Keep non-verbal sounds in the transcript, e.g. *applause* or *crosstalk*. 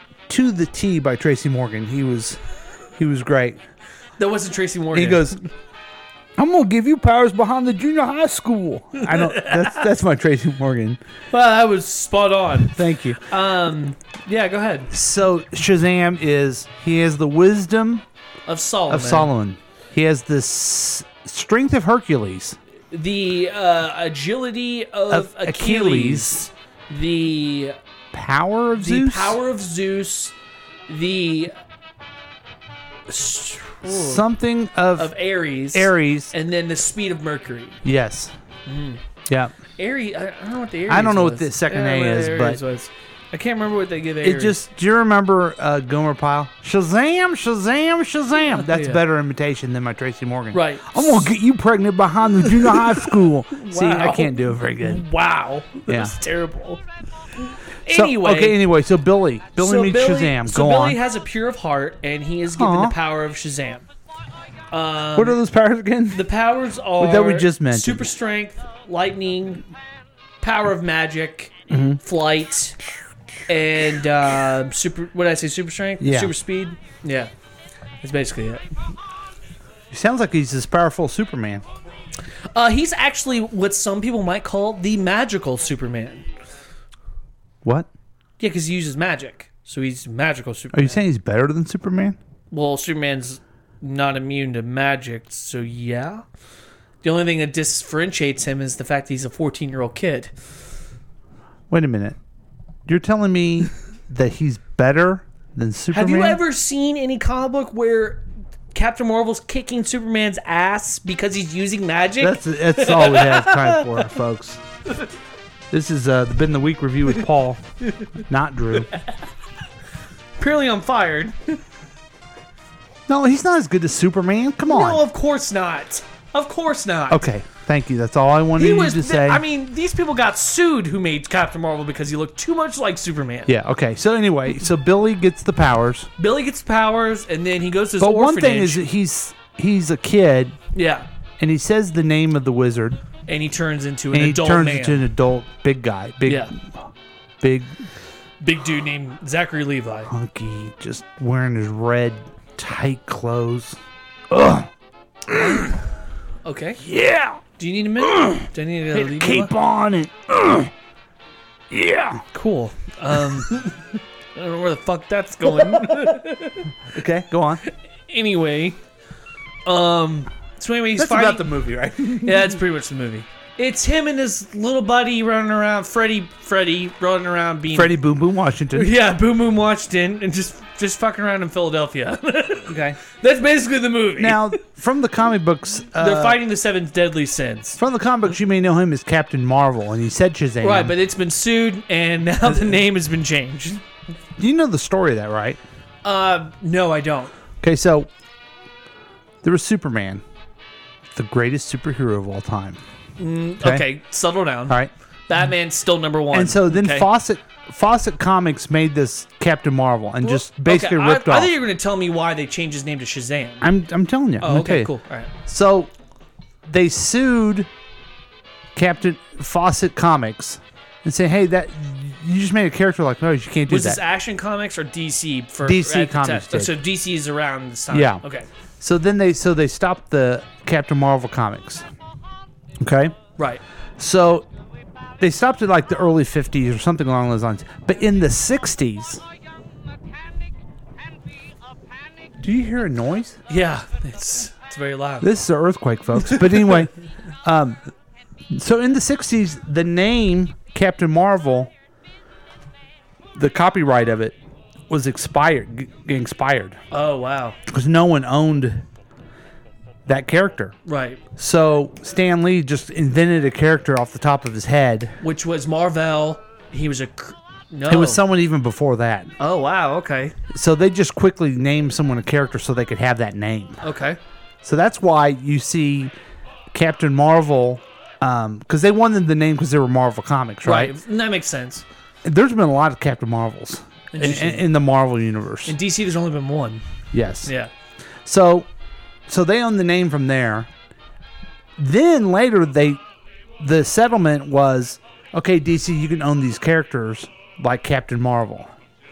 to the T by Tracy Morgan. He was. He was great. that wasn't Tracy Morgan. He goes, "I'm gonna give you powers behind the junior high school." I don't. That's that's my Tracy Morgan. Well, that was spot on. Thank you. Um yeah, go ahead. So Shazam is he has the wisdom Of Solomon. of Solomon. He has the s- strength of Hercules. The uh, agility of, Of Achilles. The Power of the Zeus. power of Zeus, the s- Something of, of Aries. Aries. And then the speed of Mercury. Yes. Mm. Yeah. Aries. I, I don't know what the Aries I don't know what was. the second I don't A know what is, the Aries but- was. I can't remember what they give Aries. It just. Do you remember uh, Gomer Pyle? Shazam! Shazam! Shazam! That's Yeah. better imitation than my Tracy Morgan. Right. I'm gonna get you pregnant behind the junior *laughs* high school. See, I Wow. can't do it very good. Wow. *laughs* That Yeah. was terrible. So- Anyway. okay. Anyway, so Billy, Billy so meets Billy, Shazam. So Go Billy on. has a pure of heart, and he is given Aw. the power of Shazam. Um, what are those powers again? The powers are that we just mentioned. Super strength, lightning, power of magic, Mhm. flight, and uh, super. What did I say? Super strength. Yeah. Super speed. Yeah. That's basically it. He sounds like he's this powerful Superman. Uh, he's actually what some people might call the magical Superman. What? Yeah, because he uses magic, so he's magical Superman. Are you saying he's better than Superman? Well, Superman's not immune to magic, so yeah. The only thing that differentiates him is the fact that he's a 14 year old kid. Wait a minute. You're telling *laughs* me that he's better than Superman? Have you ever seen any comic book where Captain Marvel's kicking Superman's ass because he's using magic? That's that's all we have time for, folks. This is uh, the Been the Week review with Paul, not *laughs* Drew. Apparently, I'm *laughs* fired. No, he's not as good as Superman. Come on. No, of course not. Of course not. Okay, thank you. That's all I wanted He you was. to th- say. I mean, these people got sued who made Captain Marvel because he looked too much like Superman. yeah. Okay. So anyway, so Billy gets the powers, Billy gets powers, and then he goes to his but one orphanage. thing is that he's he's a kid, yeah, and he says the name of the wizard, and he turns into and an he adult turns man. into an adult big guy, big, Yeah. big big dude named Zachary Levi. hunky, just wearing his red tight clothes. Ugh. Okay. Yeah. Do you need *clears throat* a minute? Do I need to leave you Keep on it. yeah. Cool. Um, *laughs* I don't know where the fuck that's going. *laughs* Okay, go on. anyway, um, so anyway, he's That's fighting. about the movie, right? yeah, that's pretty much the movie. It's him and his little buddy running around, Freddy, Freddy running around *laughs* being Freddie Boom Boom Washington. *laughs* Yeah, Boom Boom Washington, and just just fucking around in Philadelphia. *laughs* okay, that's basically the movie. Now, from the comic books, uh, *laughs* they're fighting the seven deadly sins. From the comic books, you may know him as Captain Marvel, and he said Shazam. Right, but it's been sued, and now the name has been changed. you know the story of that, right? Uh, no, I don't. Okay, so there was Superman, the greatest superhero of all time. Mm, Okay. okay. settle down. All right, Batman's still number one. and so then okay? Fawcett Fawcett Comics made this Captain Marvel and just basically Okay, ripped I, off. I think you're going to tell me why they changed his name to Shazam. I'm I'm telling you. I'm Oh, gonna okay, tell you. cool. All right. So they sued Captain Fawcett Comics and say, "Hey, that you just made a character like no, you can't do Was that." this Action Comics or DC for DC at the Comics time? did. So DC is around this time. Yeah. Okay. So then they so they stopped the Captain Marvel comics. Okay. Right. So they stopped at like the early 50s or something along those lines. But in the 60s Do you hear a noise? Yeah, it's it's very loud. This is an earthquake, folks. But anyway, um, so in the 60s, the name Captain Marvel, the copyright of it was expired, g- expired oh wow. because no one owned that character. Right. So Stan Lee just invented a character off the top of his head. Which was Marvel. He was a cr- no. It was someone even before that. Oh wow. Okay. So they just quickly named someone a character so they could have that name. Okay. So that's why you see Captain Marvel, because they wanted the name because they were Marvel comics, right? That makes sense. There's been a lot of Captain Marvels in, in, Interesting. in the Marvel universe. In DC, there's only been one. Yes. Yeah. So, so they own the name from there. Then later, they the settlement was okay. DC, you can own these characters like Captain Marvel.